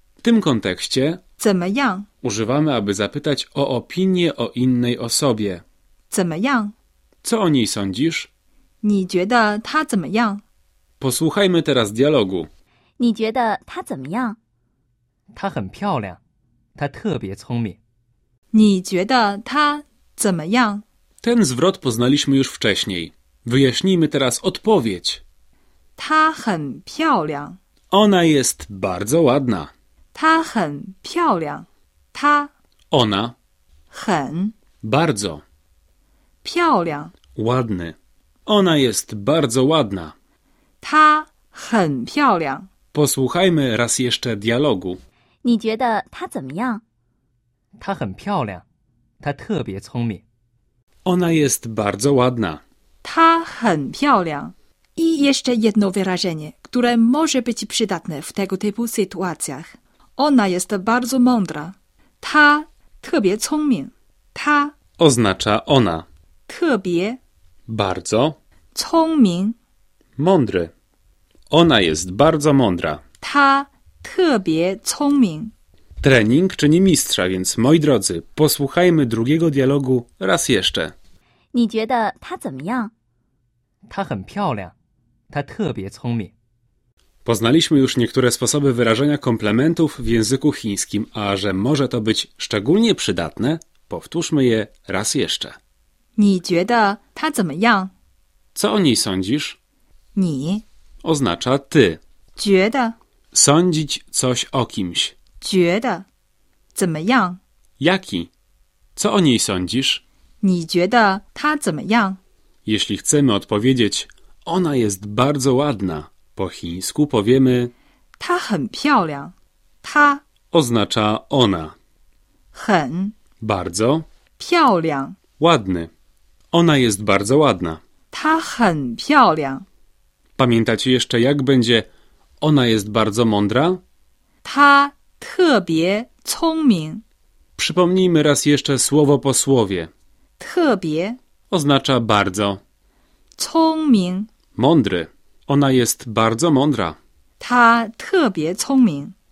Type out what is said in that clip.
W tym kontekście 怎么样？ używamy, aby zapytać o opinię o innej osobie. 怎么样？ Co o niej sądzisz? 你觉得他怎么样？ Posłuchajmy teraz dialogu. 你觉得她怎么样？她很漂亮，她特别聪明。你觉得他怎么样？ Ten zwrot poznaliśmy już wcześniej. Wyjaśnijmy teraz odpowiedź. 她很漂亮， Ona jest bardzo ładna. 她很漂亮，她 Ona 很 bardzo 漂亮， ładny. Ona jest bardzo ładna. 她很漂亮。 Posłuchajmy raz jeszcze dialogu. 你觉得她怎么样？她很漂亮，她特别聪明。 Ona jest bardzo ładna. Ta hen piaoliang. I jeszcze jedno wyrażenie, które może być przydatne w tego typu sytuacjach. Ona jest bardzo mądra. Ta 特别聪明. Ta Oznacza ona 特别 bardzo 聪明. mądry. Ona jest bardzo mądra. 她特别聪明. Trening czyni mistrza, więc moi drodzy, posłuchajmy drugiego dialogu raz jeszcze. 你觉得她怎么样？她很漂亮，她特别聪明。 Poznaliśmy już niektóre sposoby wyrażania komplementów w języku chińskim, a że może to być szczególnie przydatne, powtórzmy je raz jeszcze. 你觉得她怎么样？ Co o niej sądzisz? 你 Oznacza ty. 觉得 Sądzić coś o kimś. 觉得怎么样？ Jaki? Co o niej sądzisz? 你觉得她怎么样？ Jeśli chcemy odpowiedzieć, ona jest bardzo ładna. Po chińsku powiemy 她很漂亮。她 oznacza ona. 很 Bardzo 漂亮。 ładny. Ona jest bardzo ładna. 她很漂亮， Pamiętacie jeszcze jak będzie ona jest bardzo mądra? 她特别聪明， Przypomnijmy raz jeszcze słowo po słowie. 特别 Oznacza bardzo 聪明， mądry. Ona jest bardzo mądra. 她特别聪明。